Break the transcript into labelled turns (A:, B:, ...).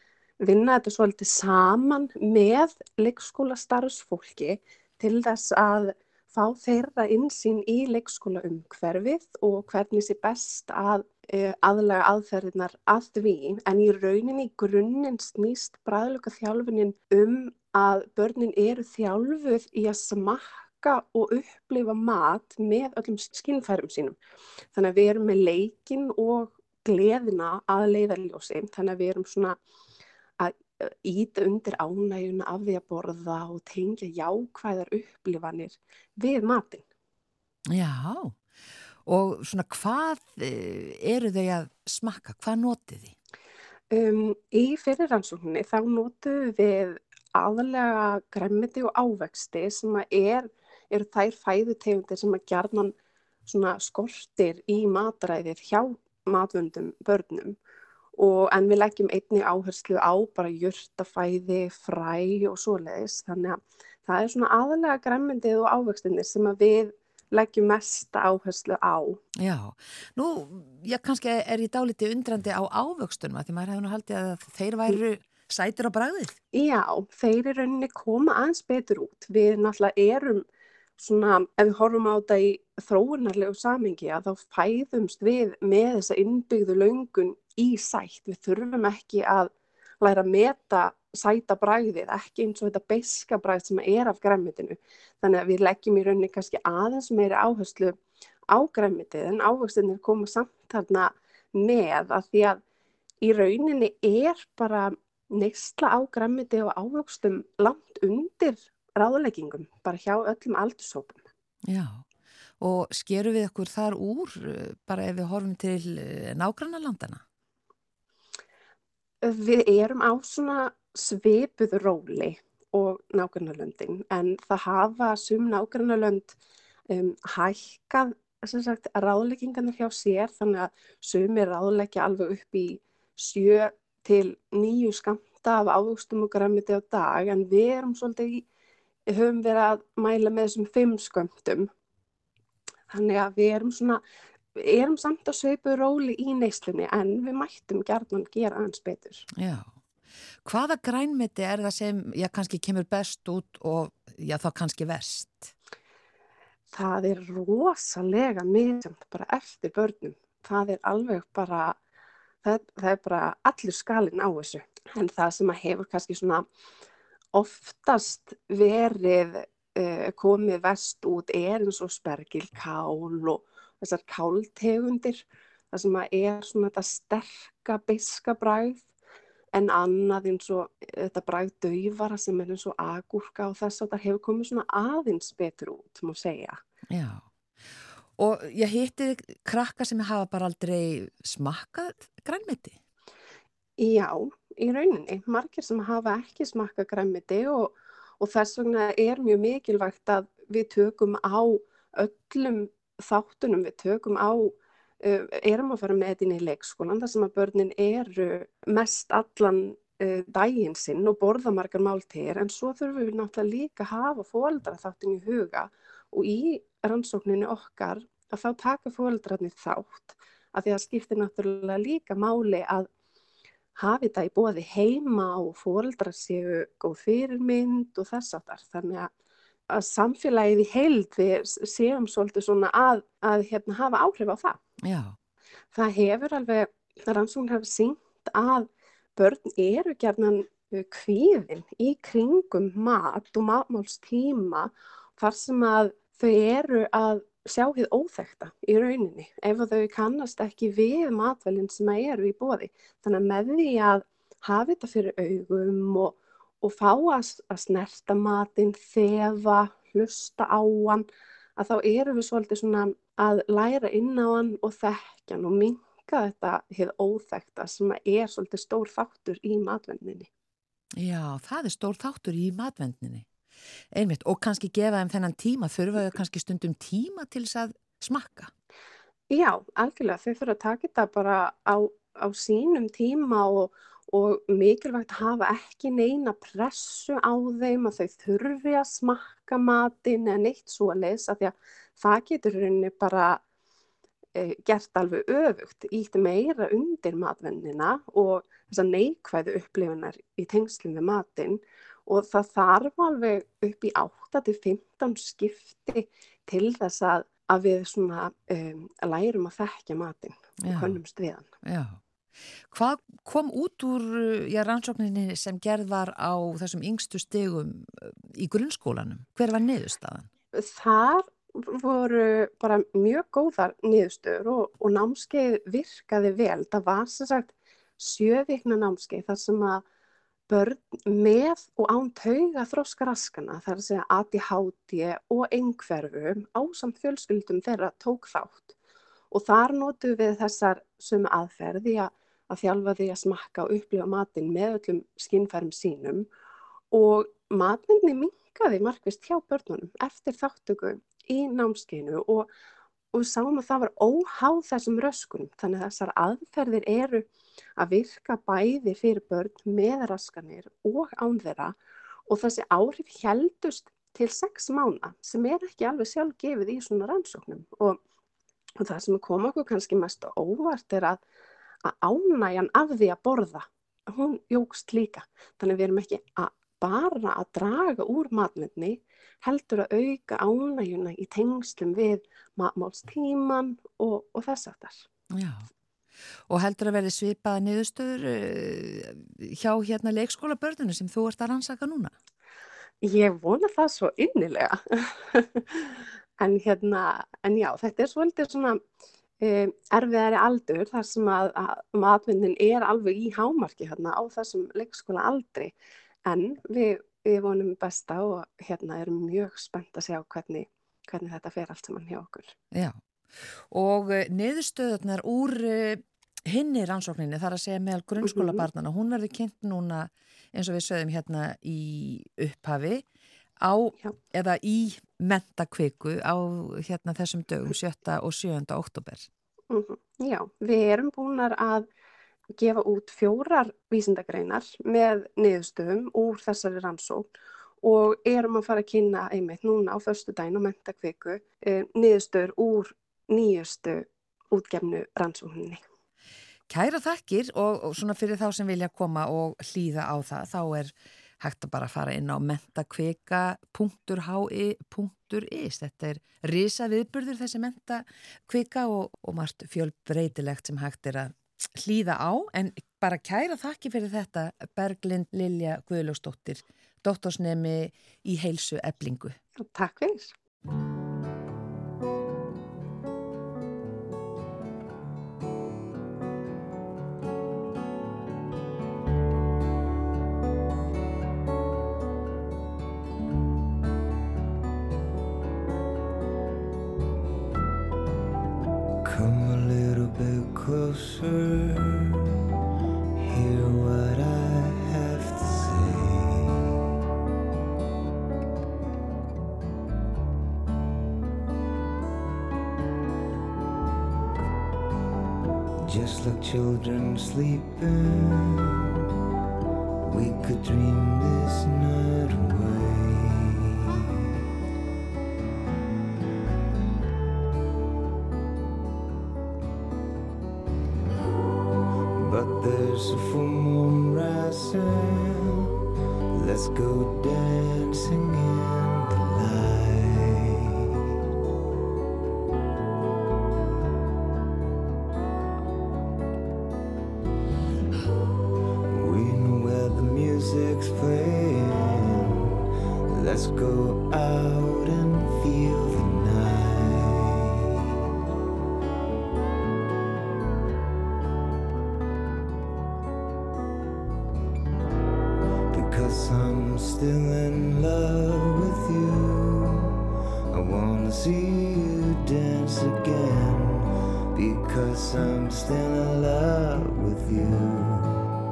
A: vinna þetta svolítið saman með leikskóla starfsfólki til þess að fá þeirra insýn í leikskóla umhverfið og hvernig sé best að aðlaga aðferðinar að því en í rauninni í grunninn snýst bræðluga þjálfunin um að börnin eru þjálfuð í að smakka og upplifa mat með öllum skinnfærum sínum. Þannig að við erum með leikin og gleðina að leiðarljósi þannig að við erum svona íta undir ánægjuna af því að borða og tengja jákvæðar upplifanir við matin.
B: Já, og svona hvað eru þau að smakka, hvað notið þið?
A: Um, í fyrirrannsókninni þá notuðu við aðalega græmiti og ávexti sem er, eru þær fæðutegundir sem að gerðnan skortir í matræðið hjá matvöndum börnum og en við leggjum einni áherslu á bara jörtafæði, fræ og svoleiðis þannig að það er svona aðalega græmyndið og ávextinir sem að við leggjum mesta áherslu á.
B: Já, nú, já, kannski er ég dáliti undrandi á ávöxtunum að því maður hefur nú haldið að þeir væru sætur á bræðið.
A: Já, þeir eru rauninni koma aðeins betur út. Við náttúrulega erum svona, ef við horfum á þetta í þróunarlegu samengi að þá fæðumst við með þessa innbyggðu löngun í sætt. Við þurfum ekki að læra að meta sæta bræðið, ekki eins og þetta beiska bræð sem er af græmitinu. Þannig að við leggjum í rauninni kannski aðeins meiri áherslu á græmitið en ávöxtinir koma samt þarna með að því að í rauninni er bara neysla á græmitið og ávöxtum langt undir ráðleggingum, bara hjá öllum aldursópum.
B: Já, og skeru við okkur þar úr bara ef við horfum til nágranna landana?
A: Við erum á svona svipuð róli og nákvæmlega en það hafa sum nákvæmlega um, hækkað sagt, ráðleggingarnir hjá sér þannig að sum er ráðleggja alveg upp í sjö til nýju skamta af ávöxtum og græmiti á dag en við erum svolítið höfum verið að mæla með þessum fimm skamtum þannig að við erum svona erum samt að sveipu róli í neyslunni en við mættum gerðan gera aðeins betur.
B: Já, Hvaða grænmeti er það sem, já, kannski kemur best út og, já, þá kannski vest?
A: Það er rosalega misjönd bara eftir börnum. Það er alveg bara, það, það er bara allur skalin á þessu. En það sem að hefur kannski svona oftast verið uh, komið vest út er eins og spergilkál og þessar káltegundir. Það sem að er svona þetta sterka, biska bræð en annað eins og þetta bræð döfara sem er eins og agúrka og þess að það hefur komið svona aðeins betur út, má segja.
B: Já, og ég hitti krakka sem hafa bara aldrei smakkað grænmeti.
A: Já, í rauninni, margir sem hafa ekki smakkað grænmeti og, og þess vegna er mjög mikilvægt að við tökum á öllum þáttunum, við tökum á uh, erum að fara með þetta inn í leikskólan þar sem að börnin eru mest allan uh, daginn sinn og borða margar máltegir en svo þurfum við náttúrulega líka að hafa fóaldra þáttin í huga og í rannsókninni okkar að þá taka fóldrarnir þátt að því að skiptir náttúrulega líka máli að hafi þetta í bóði heima og fóldrar séu góð fyrirmynd og þess aftar þannig að að samfélagið í heild við séum svolítið svona að, að hérna, hafa áhrif á það.
B: Já.
A: Það hefur alveg, rannsókn hefur syngt að börn eru gerðan kvíðin í kringum mat og matmálstíma þar sem að þau eru að sjá hér óþekta í rauninni ef þau kannast ekki við matvelin sem eru í bóði. Þannig að með því að hafa þetta fyrir augum og og fá að, að snerta matinn, þefa, hlusta á hann, að þá eru við svolítið svona að læra inn á hann og þekkja hann og minga þetta hér óþekta sem er svolítið stór þáttur í matvendinni.
B: Já, það er stór þáttur í matvendinni. Einmitt, og kannski gefa þeim þennan tíma, þurfaðu kannski stundum tíma til þess að smakka?
A: Já, algjörlega, þau fyrir að taka þetta bara á, á sínum tíma og, og mikilvægt að hafa ekki neina pressu á þeim að þau þurfi að smakka matin en eitt svo að lesa því að það getur rauninni bara e, gert alveg öfugt, ítt meira undir matvennina og þess að neikvæðu upplifunar í tengslum við matin og það þarf alveg upp í 8-15 skipti til þess að, að við svona um, lærum að þekkja matin og könnumst við hann.
B: Já. Hvað kom út úr já, rannsókninni sem gerð var á þessum yngstu stegum í grunnskólanum? Hver var niðurstaðan?
A: Þar voru bara mjög góðar niðurstöður og, og námskeið virkaði vel. Það var sem sagt sjövikna námskeið þar sem að börn með og án tauga þróskaraskana þar að segja ADHD og einhverfu ásamt fjölskyldum þeirra tók þátt og þar notu við þessar sumu aðferði að að þjálfa því að smakka og upplifa matin með öllum skinnfærum sínum. Og matninni mingaði markvist hjá börnunum eftir þáttöku í námskeinu og, og sáum að það var óháð þessum röskunum. Þannig að þessar aðferðir eru að virka bæði fyrir börn með raskanir og án þeirra. Og þessi áhrif heldust til sex mána sem er ekki alveg sjálf gefið í svona rannsóknum. Og, og það sem kom okkur kannski mest óvart er að að ánægjan af því að borða, hún jógst líka. Þannig við erum ekki að bara að draga úr matmyndni, heldur að auka ánægjuna í tengslum við matmálstíman og, og þess aftar.
B: Já, og heldur að verði svipaða niðurstöður uh, hjá hérna leikskóla börnunu sem þú ert að rannsaka núna?
A: Ég vona það svo innilega. en hérna, en já, þetta er svolítið svona um, erfiðari aldur þar sem að, að matvinnin er alveg í hámarki hérna á þessum leikskóla aldri. En við, við vonum besta og hérna erum mjög spennt að sjá hvernig, hvernig þetta fer allt saman hjá okkur.
B: Já. Og uh, niðurstöðunar úr uh, hinni rannsókninni þar að segja meðal grunnskólabarnana, hún verður kynnt núna eins og við sögum hérna í upphafi á Já. eða í mentakviku á hérna þessum dögum 7. og 7. oktober.
A: Mm -hmm. Já, við erum búinar að gefa út fjórar vísindagreinar með niðurstöfum úr þessari rannsókn og erum að fara að kynna einmitt núna á förstu dæn og mentakviku eh, niðurstöfur úr nýjustu útgefnu rannsókninni.
B: Kæra þakkir og, og svona fyrir þá sem vilja koma og hlýða á það, þá er hægt að bara fara inn á mentakvika.hi.is þetta er risa viðburður þessi mentakvika og, og margt fjölbreytilegt sem hægt er að hlýða á. En bara kæra þakki fyrir þetta Berglind Lilja Guðlósdóttir dóttorsnemi í heilsu eblingu
A: Takk fyrir.
C: just like children sleeping. We could dream this night away. But there's a fool.